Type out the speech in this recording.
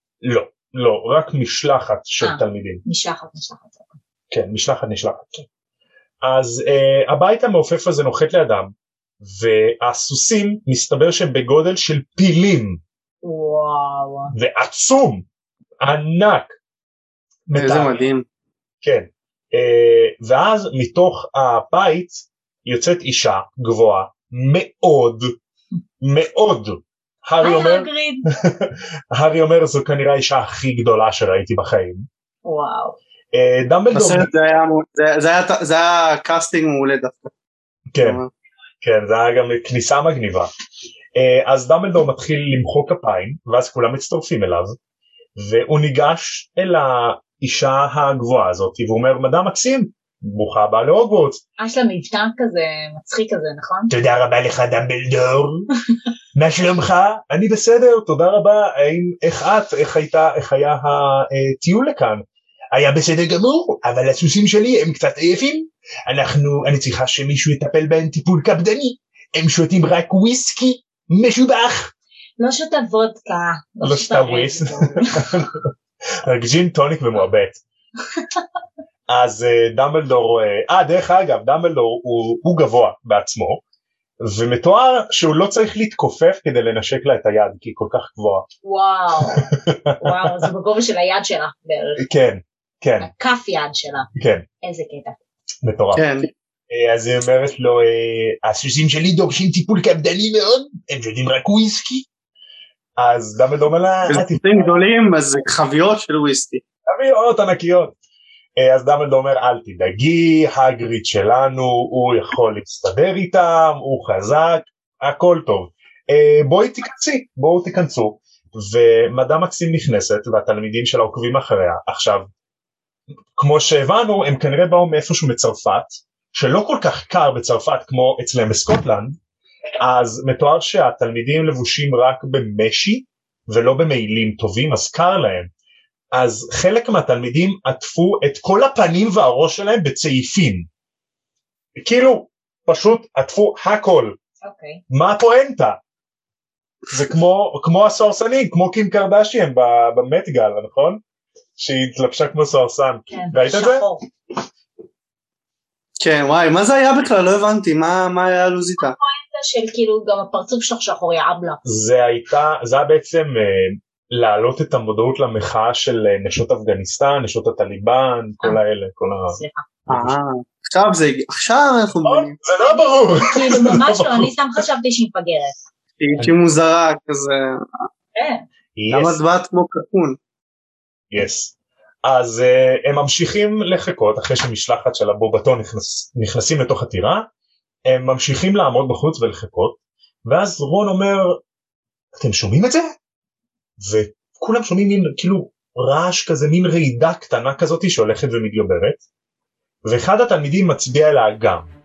לא, לא, רק משלחת של אה. תלמידים. משלחת, משלחת. כן, משלחת נשלחת. כן. אז אה, הבית המעופף הזה נוחת לידם, והסוסים, מסתבר שהם בגודל של פילים, וואו. ועצום, ענק. איזה מטעמים. מדהים. כן. אה, ואז מתוך הבית יוצאת אישה גבוהה מאוד, מאוד. הארי היי אומר, הגריד. הארי אומר זו כנראה האישה הכי גדולה שראיתי בחיים. וואו. אה, דמבלדור, בסרט זה היה מו- זה- זה היה- זה היה קאסטינג מעולה דווקא. כן, כן, זה היה גם כניסה מגניבה. אה, אז דמבלדור מתחיל למחוא כפיים, ואז כולם מצטרפים אליו, והוא ניגש אל האישה הגבוהה הזאת, והוא אומר, מדע מקסים, ברוכה הבאה להוגוורטס. יש לה מבטא כזה מצחיק כזה, נכון? תודה רבה לך דמבלדור, מה שלומך? אני בסדר, תודה רבה, האם, איך את, איך הייתה, איך היה הטיול לכאן? היה בסדר גמור, אבל הסוסים שלי הם קצת עייפים, אנחנו, אני צריכה שמישהו יטפל בהם טיפול קפדני, הם שותים רק וויסקי משובח. לא שותה וודקה. לא שותה וויס. רק ג'ין טוניק ומועבט. אז אה, דמבלדור, אה, אה, דרך אגב, דמבלדור הוא, הוא גבוה בעצמו, ומתואר שהוא לא צריך להתכופף כדי לנשק לה את היד, כי היא כל כך גבוהה. וואו, וואו, זה בגובה של היד שלה בערך, כן, כן, הכף יד שלה, כן, איזה קטע. מטורף. כן. אה, אז היא אומרת לו, אה, הסוסים שלי דורשים טיפול קפדני מאוד, הם שותים רק וויסקי. אז דמבלדור אומר לה, "אה, "את בסרטים גדולים אז זה חביות של וויסקי. חביות ענקיות. אה, אז דמבלדור אומר אל תדאגי, הגריד שלנו, הוא יכול להסתדר איתם, הוא חזק, הכל טוב. אה, בואי תיכנסי, בואו תיכנסו. ומדע מקסים נכנסת והתלמידים שלה עוקבים אחריה. עכשיו, כמו שהבנו, הם כנראה באו מאיפשהו מצרפת, שלא כל כך קר בצרפת כמו אצלם בסקוטלנד, אז מתואר שהתלמידים לבושים רק במשי ולא במעילים טובים, אז קר להם. אז חלק מהתלמידים עטפו את כל הפנים והראש שלהם בצעיפים. כאילו, פשוט עטפו הכל. אוקיי. מה הפואנטה? זה כמו, כמו הסוהרסנים, כמו קים קרדשיין ב- במטגל, נכון? שהיא התלבשה כמו סוהרסן. כן, ראית את זה? שחור. כן, וואי, מה זה היה בכלל? לא הבנתי, מה מה היה הלו"ז איתה? זה של כאילו גם הפרצוף שלך שחור, יא אבלה. זה הייתה, זה היה בעצם אה, להעלות את המודעות למחאה של אה, נשות אפגניסטן, נשות הטליבן, כל האלה, כל ה... סליחה. אה, עכשיו זה, עכשיו אנחנו מבינים. זה לא ברור. כאילו ממש לא, אני סתם חשבתי שהיא מפגרת. היא אישי מוזרה כזה. כן. למה את באת כמו קקון? יס. אז uh, הם ממשיכים לחכות אחרי שמשלחת של הבובטון נכנס, נכנסים לתוך הטירה, הם ממשיכים לעמוד בחוץ ולחכות, ואז רון אומר, אתם שומעים את זה? וכולם שומעים מין כאילו רעש כזה, מין רעידה קטנה כזאת שהולכת ומתגברת, ואחד התלמידים מצביע אל האגם.